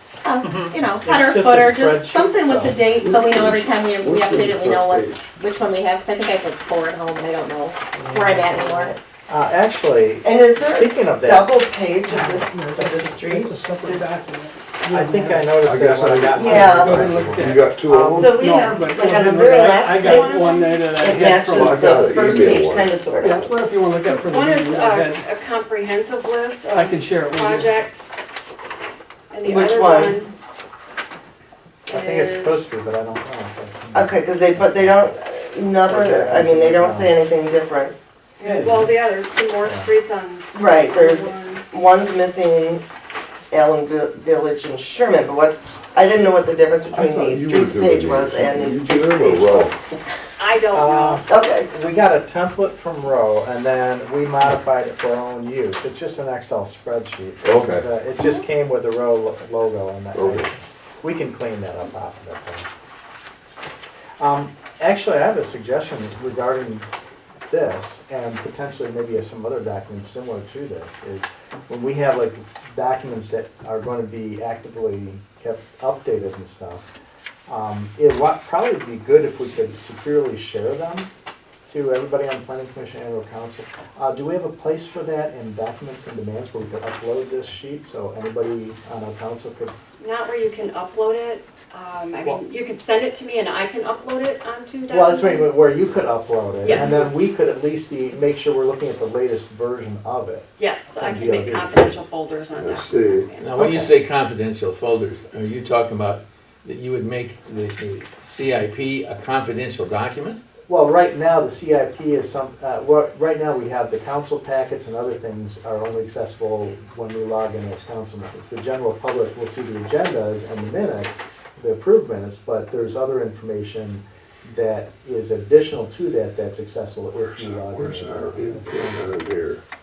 Uh, You know, Oh. Mm-hmm. It's header, just a footer, just spreadsheet, something with the so- date, so we know every time we we What's update it, we the know front what's, which one we have, because I think I put four at home, and I don't know where I'm at anymore. Uh, actually, And is there speaking of a that, double page of this, of the street? I think I I noticed that guess when I I- got. my- Yeah. You got two of them? So we have, like on the very I last page, got one there that I it had matches from. Well, I got the an first email page one. kind of sort Yeah, of. well, if you wanna look at it from the One is beginning, uh, I had- a a comprehensive list I of can share it with you. projects. And the Which other one? one I think it's is- supposed to, but I don't know. if that's- Okay, because they put, they don't, another, I mean, they don't say anything different. Yeah, Well, the other, some more Yeah. streets on. Right, there's one. One's missing Allen Vi- Village and Sherman, but what's, I didn't know what the difference I between thought the you were streets doing page these. was and the You streets did or page Ralph? was. I don't Uh, know. Okay, We got a template from Row, and then we modified it for our own use. It's just an Excel spreadsheet. Okay. Uh, It just came with the Row lo- logo on that. Okay. We can clean that up after that. thing. Um, Actually, I have a suggestion regarding this, and potentially maybe some other documents similar to this, is when we have like documents that are going to be actively kept updated and stuff, um, it would probably be good if we could securely share them to everybody on the planning commission and or council. Uh, do we have a place for that in documents and demands where we could upload this sheet so anybody on our council could? Not where you can upload it. Um, I Well- mean, you could send it to me and I can upload it onto. Well, that's Document. right, where you could upload it Yes. and then we could at least be, make sure we're looking at the latest version of it. Yes, I From can make DRB. confidential folders on I that. see. now, when you Okay. say confidential folders, are you talking about that you would make the, the CIP a confidential document? Well, right now, the CIP is some, uh, well, right now, we have the council packets and other things are only accessible when we log in as council members. The general public will see the agendas and the minutes, the approved minutes, but there's other information that is additional to that that's accessible if Where's you our, log in. where's as our our- input on here?